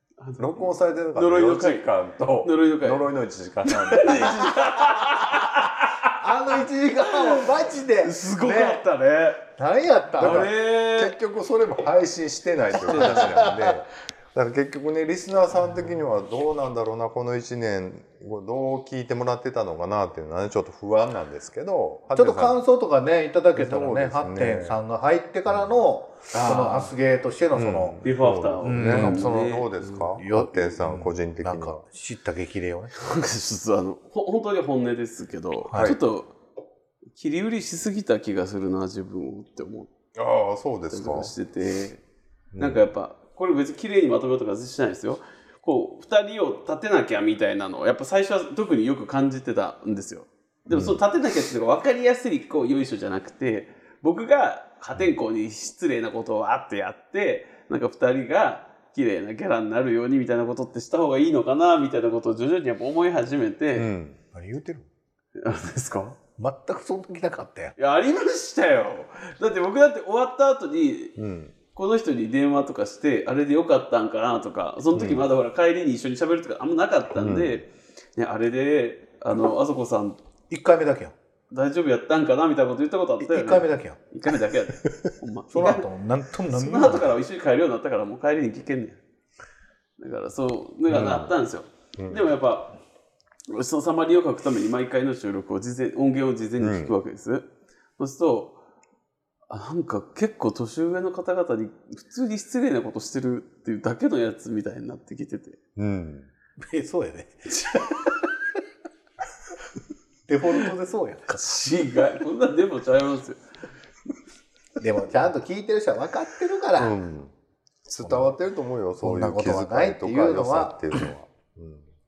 録音されてるから呪いの4回時間と、呪いの回呪いの1時間なんで。あの1時間半はマジ で。すごかったね。何やったあのれ結局それも配信してないという話なんでだから結局ねリスナーさん的にはどうなんだろうなこの1年どう聞いてもらってたのかなっていうのはねちょっと不安なんですけどちょっと感想想とかね、いただけたらそうね、ですねハッテンさんが入ってからの、そのアスゲーとしてのその、ビフォーアフターをね、うんそのどうですかうんヨッテンさん個人的なにんかは。知った激励をね。なんかちょっとあのほ本当に本音ですけど、はいちょっと切り売りしすぎた気がするな自分をって思っああそうたでりすとかかしてて、なんかやっぱこれ別に綺麗にまとめようとかしないですよこう2人を立てなきゃみたいなのをやっぱ最初は特によく感じてたんですよでもその立てなきゃっていうのが分かりやすいこうよいしょじゃなくて僕が破天荒に失礼なことをあってやってなんか2人が綺麗なキャラになるようにみたいなことってした方がいいのかなみたいなことを徐々にやっぱ思い始めて、 うん何言うてるあですかの全くそんな気なかったよ。いやありましたよだって僕だって終わった後にうんこの人に電話とかしてあれでよかったんかなとかその時まだほら帰りに一緒に喋るとかあんまなかったんで、ね、あれであのあそこさん1回目だけよ。大丈夫やったんかなみたいなこと言ったことあったよね1回目だけよ。一回目だけや でほんまその後も何とも 何そもの後 からは一緒に帰るようになったからもう帰りに聞けんねんだからそうだからなったんですよ、でもやっぱごちそうさまりを書くために毎回の収録を事前音源を事前に聞くわけです、そうするとあなんか結構年上の方々に普通に失礼なことしてるっていうだけのやつみたいになってきててうんえそうやね。 デフォルトでそうやんか。違うこんなんでもちゃいますよでもちゃんと聞いてる人は分かってるから、うん伝わってると思うよそういそんなうこ気と遣はないいってとかいうのは良さっていうのは